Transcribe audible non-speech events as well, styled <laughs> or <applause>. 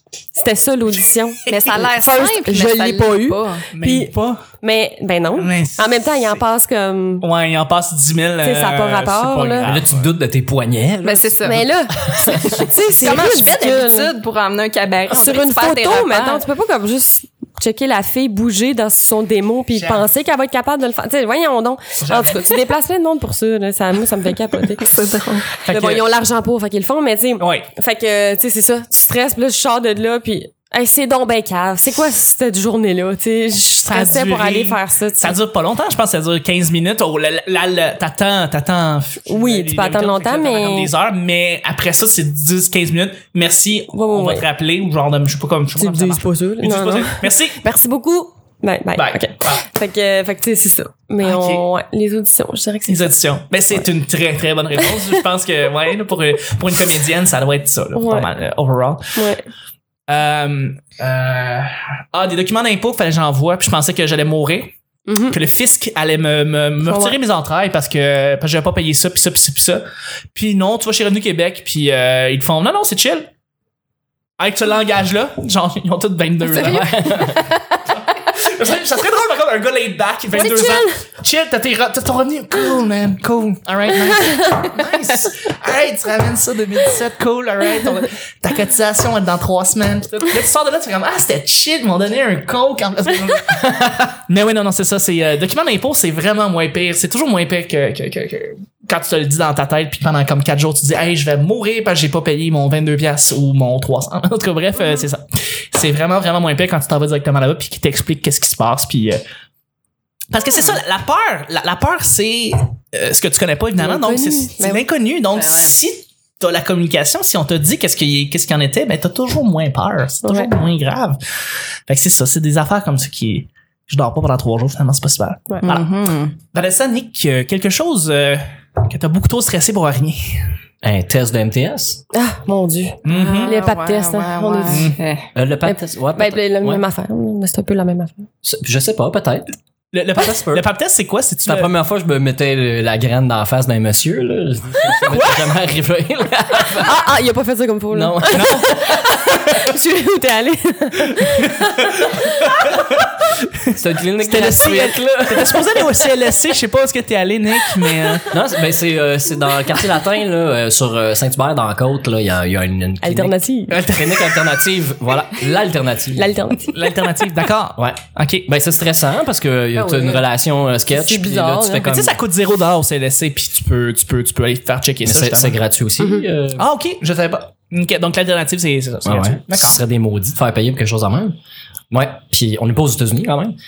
C'était ça l'audition. Mais ça a l'air First, simple. mais je ça l'ai l'est pas eu. Puis Puis- pas. Mais, ben non. Mais En même temps, il en passe comme... Ouais, il en passe 10 000. sais, ça a pas euh, rapport, c'est pas là. grave. Là, tu te doutes de tes poignets. là. Ben, c'est ça. Mais là, tu sais, c'est Comment je fais ridicule. d'habitude pour emmener un cabaret? sur Faudrait une faire tes repères. photo, maintenant, tu peux pas comme juste checker la fille bouger dans son démo puis J'avoue. penser qu'elle va être capable de le faire. Tu sais, voyons donc. En tout cas, tu déplaces plein de monde pour ça. Là. Ça, moi, ça me <laughs> fait capoter. C'est drôle. Fait Mais que- bon, ils ont l'argent pour, fait qu'ils le font, mais tu sais, Ouais. fait que, tu sais, c'est ça. Tu stresses, puis là, je sors de là, puis hey, c'est donc ben cave. C'est quoi cette journée-là? Tu sais, je a stressais duré. pour aller faire ça. tu sais. Ça dure pas longtemps, je pense que ça dure 15 minutes. Oh, là, là, là, t'attends, t'attends. Oui, tu peux Les- attendre longtemps, t'attends comme mais- des heures, mais après ça, c'est 10, 15 minutes. Merci, Ouais, ouais, on va ouais. te rappeler, ou genre, je sais pas comme, je sais Tu pas me comment ça dis marche. pas ça. là. Ils disent Non, pas non. ça. Merci. Merci beaucoup. Bye, bye. Bye. OK. Ah. Fait que, euh, fait que tu sais, c'est ça. Mais Ok. on- ouais, les auditions, je dirais que c'est Les auditions. Ben, c'est une très, très bonne réponse. je pense que, ouais, là, pour, euh, pour une comédienne, ça doit être ça, là, Ouais. pas mal, euh, overall. Ouais. Euh, euh, ah, des documents d'impôt, fallait que j'envoie, puis je pensais que j'allais mourir. Mhm. Que le fisc allait me, me, me Ouais. retirer mes entrailles parce que, parce que j'avais pas payé ça, puis ça, puis ça, puis ça. Puis non, tu vas chez Revenu Québec, puis euh, ils te font non, non, c'est chill. Avec ce langage-là, genre, ils ont tous 22 ans. Sérieux? <laughs> ça serait drôle, par contre, un gars laid back, 22 ans. C'est Chill, t'as, tes, re- t'as ton revenu. Cool, man. Cool. Alright, nice. nice. Alright, tu ramènes ça 2017. Cool, alright. On- Ta cotisation va être dans trois semaines. Puis tout. Là, tu sors de là, tu fais comme, ah, c'était chill, ils m'ont donné un coke en place. <laughs> Mais oui, non, non, c'est ça. C'est, euh, document d'impôt, c'est vraiment moins pire. C'est toujours moins pire que, que, que, que quand tu te le dis dans ta tête, puis pendant comme quatre jours, tu dis, hey, je vais mourir parce que j'ai pas payé mon 22$ piastres ou mon 300. <laughs> En tout cas, bref, euh, c'est ça. C'est vraiment, vraiment moins pire quand tu t'en vas directement là-bas, puis qu'ils t'expliquent qu'est-ce qui se passe, puis. euh, parce que c'est ça, la la peur, la, la peur, c'est euh, ce que tu connais pas, évidemment. Donc, L'inconnu. c'est c'est Ben oui. l'inconnu. Donc, Ben ouais. si t'as la communication, si on te dit qu'est-ce qu'il qu'est-ce qu'il en était, ben t'as toujours moins peur, c'est toujours Ouais. moins grave. Fait que c'est ça, c'est des affaires comme ça qui je dors pas pendant trois jours, finalement, c'est pas super. Ouais. Voilà. Mhm. Vanessa, Nick, euh, quelque chose euh, que t'as beaucoup trop stressé pour rien. Un test de MTS? Ah, mon Dieu. Mm-hmm. Mhm. Les pas de test, hein, on a dit. Eh. Euh, le pap test? Ouais, Ben, peut-être. la Ouais. même affaire. mais C'est un peu la même affaire. C'est- Je sais pas, peut-être. Le, le, Ça se peut. le pap test, c'est quoi? C'est C'est la première fois que je me mettais le- la graine dans la face d'un monsieur, là. Ça m'était jamais arrivé, là. Ah, ah, il a pas fait ça comme faut, là. <laughs> Non. Tu sais où t'es allé? <laughs> C'est une clinique C'était le gratuite. CL... T'étais supposé aller au CLSC, je sais pas où est-ce que t'es allé, Nick, mais... euh, Non, c'est- ben, c'est, euh, c'est dans le quartier latin, là, euh, sur euh, Saint-Hubert, dans la côte, là. Il y a, il y a une, <laughs> une clinique, Alternative. clinique alternative. Voilà. L'alternative. L'alternative. <laughs> L'alternative, d'accord. Ouais. OK. Ben, c'est stressant parce que y a Ah t'as ouais. une relation euh, sketch. C'est puis bizarre, là, tu hein. fais Mais comme. tu sais, ça coûte zéro dollar au CLSC, puis tu peux, tu peux, tu peux aller te faire checker Mais ça. c'est, justement. c'est gratuit aussi. Mhm. euh, Ah, OK, je savais pas. OK, donc l'alternative, c'est c'est ça. c'est ouais, gratuit. ouais. Ce serait des maudits de faire payer pour quelque chose en même. Ouais. Puis on est pas aux États-Unis quand même.